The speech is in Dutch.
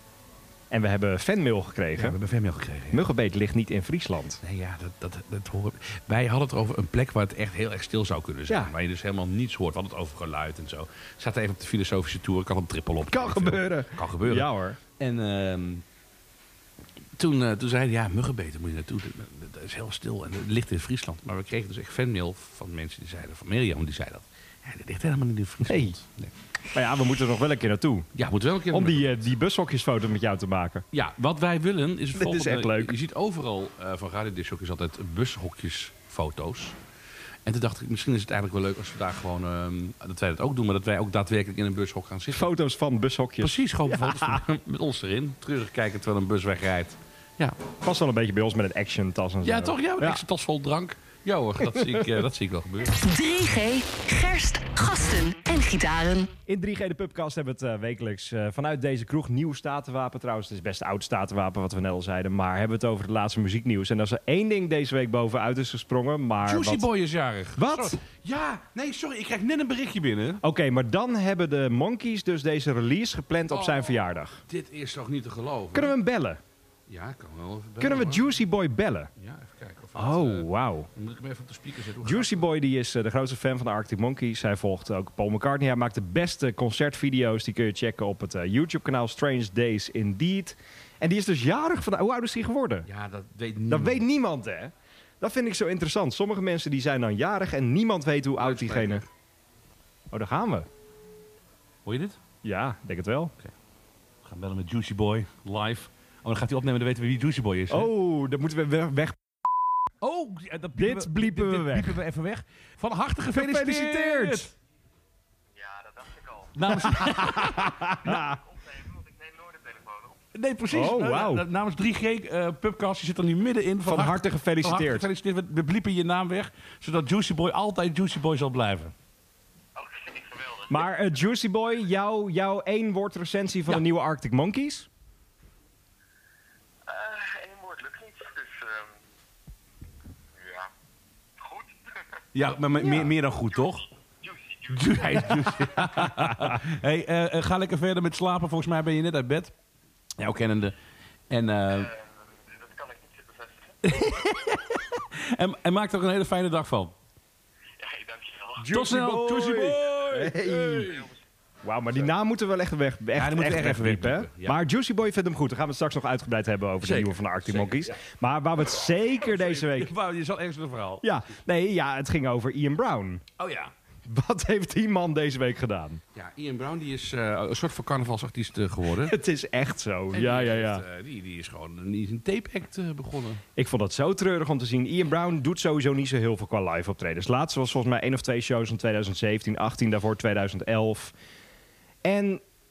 En we hebben fanmail Ja, gekregen. we hebben fanmail gekregen. ja. Muggenbeet ligt niet in Friesland. Nee, ja, dat, dat, dat horen Wij hadden het over een plek waar het echt heel erg stil zou kunnen zijn. Ja. Waar je dus helemaal niets hoort. We hadden het over geluid en zo. Ik zat even op de filosofische tour. Ik had een trippel op. Kan gebeuren. Kan gebeuren. Ja hoor. En ehm, toen, eh, toen zei hij, ja, muggenbeten moet je naartoe. Dat, dat- dat is heel stil en het ligt in Friesland. Maar we kregen dus echt fanmail van mensen die zeiden, van Mirjam, die zei dat. Ja, dat ligt helemaal niet in Friesland. Nee. Maar ja, we moeten er nog wel een keer naartoe. Ja, moet wel een keer... Om die, eh, die bushokjesfoto met jou te maken. Ja, wat wij willen is het Dit is volgende. echt leuk. Je ziet overal eh van Radio Discjockeys altijd bushokjesfoto's. En toen dacht ik, misschien is het eigenlijk wel leuk als we daar gewoon... ehm, dat wij dat ook doen, maar dat wij ook daadwerkelijk in een bushok gaan zitten. Foto's van bushokjes. Precies, gewoon foto's van- met ons erin. Treurig kijken terwijl een bus wegrijdt. Ja, Past wel een beetje bij ons met een action tas en zo. ja toch? Ja, met een extra tas vol drank. Ja hoor, dat zie ik, eh, dat zie ik wel gebeuren. 3G, gerst, gasten en gitaren. In 3G de Pubcast hebben we het eh, wekelijks eh, vanuit deze kroeg. Nieuw statenwapen trouwens. Het is best oud statenwapen wat we net al zeiden. Maar hebben we het over het laatste muzieknieuws. En als er één ding deze week bovenuit is gesprongen. Maar Juicy wat- Boy is jarig. Wat? Sorry. Ja, nee, sorry, ik krijg net een berichtje binnen. Oké, maar dan hebben de Monkeys dus deze release gepland op zijn Oh. verjaardag. Dit is toch niet te geloven? Kunnen we hem bellen? Ja, ik kan wel even bellen, Kunnen we hoor. Juicy Boy bellen? Ja, even kijken of het, eh, Oh, wauw. Moet ik hem even op de speaker zetten? Hoe Juicy Boy die is eh, de grootste fan van de Arctic Monkeys. Hij volgt ook Paul McCartney. Hij maakt de beste concertvideo's. Die kun je checken op het eh, YouTube-kanaal Strange Days Indeed. En die is dus jarig vandaag. Hoe oud is hij geworden? gaat- Ja, dat weet niet. Dat weet niemand, hè? Dat vind ik zo interessant. Sommige mensen die zijn dan jarig en niemand weet hoe oud diegene... Oh, daar gaan we. Hoor je dit? Ja, ik denk het wel. We gaan bellen met Juicy Boy live. Oh, dan gaat hij opnemen, dan weten we wie Juicy Boy is. hè? Oh, dat moeten we we- weg. oh ja, dat Dit bliepen we dit- dit weg. bliepen we even weg. Van harte gefeliciteerd! Gefeliciteerd! Ja, dat dacht ik al. Namens, Opnemen, want ik neem nooit de telefoon op. nee, precies. Oh, Nou, wauw. na- Namens 3G eh Pubcast, je zit er nu middenin. Van harte van harte gefeliciteerd. gefeliciteerd. We, we bliepen je naam weg, zodat Juicy Boy altijd Juicy Boy zal blijven. Oké, geweldig. Maar eh, Juicy Boy, jouw jouw één woord recensie van Ja. de nieuwe Arctic Monkeys? Eh, één woord lukt niet, dus ehm ja, goed. Ja, maar me- Meer, meer dan goed, toch? Juicy, juicy. Ju- Hij is juicy. hey, eh, eh, ga lekker verder met slapen. Volgens mij ben je net uit bed. Jouw kennende. En, eh, Ehm, dat kan ik niet bevestigen. En, en maak er een hele fijne dag van. Ja, dankjewel. Tot snel, Juicy Boy! Wauw, maar die naam moeten we wel echt weg. Echt, die moeten we echt even wegpiepen, hè? wegpiepen, ja. Maar Juicy Boy vindt hem goed. Daar gaan we het straks nog uitgebreid hebben over Zeker, de nieuwe van de Arctic zeker, Monkeys. Maar waar we het zeker deze week. Wauw, je zal ergens een verhaal. Ja, nee, ja, het ging over Ian Brown. Oh ja. Wat heeft die man deze week gedaan? Ja, Ian Brown die is eh, een soort van carnavalsartiest eh, geworden. Het is echt zo. En Ja, die ja, heeft, ja. eh, die, die is gewoon die is een tape-act eh, begonnen. Ik vond dat zo treurig om te zien. Ian Brown doet sowieso niet zo heel veel qua live optredens. Laatst was volgens mij één of twee shows in 2017, 18, daarvoor 2011. En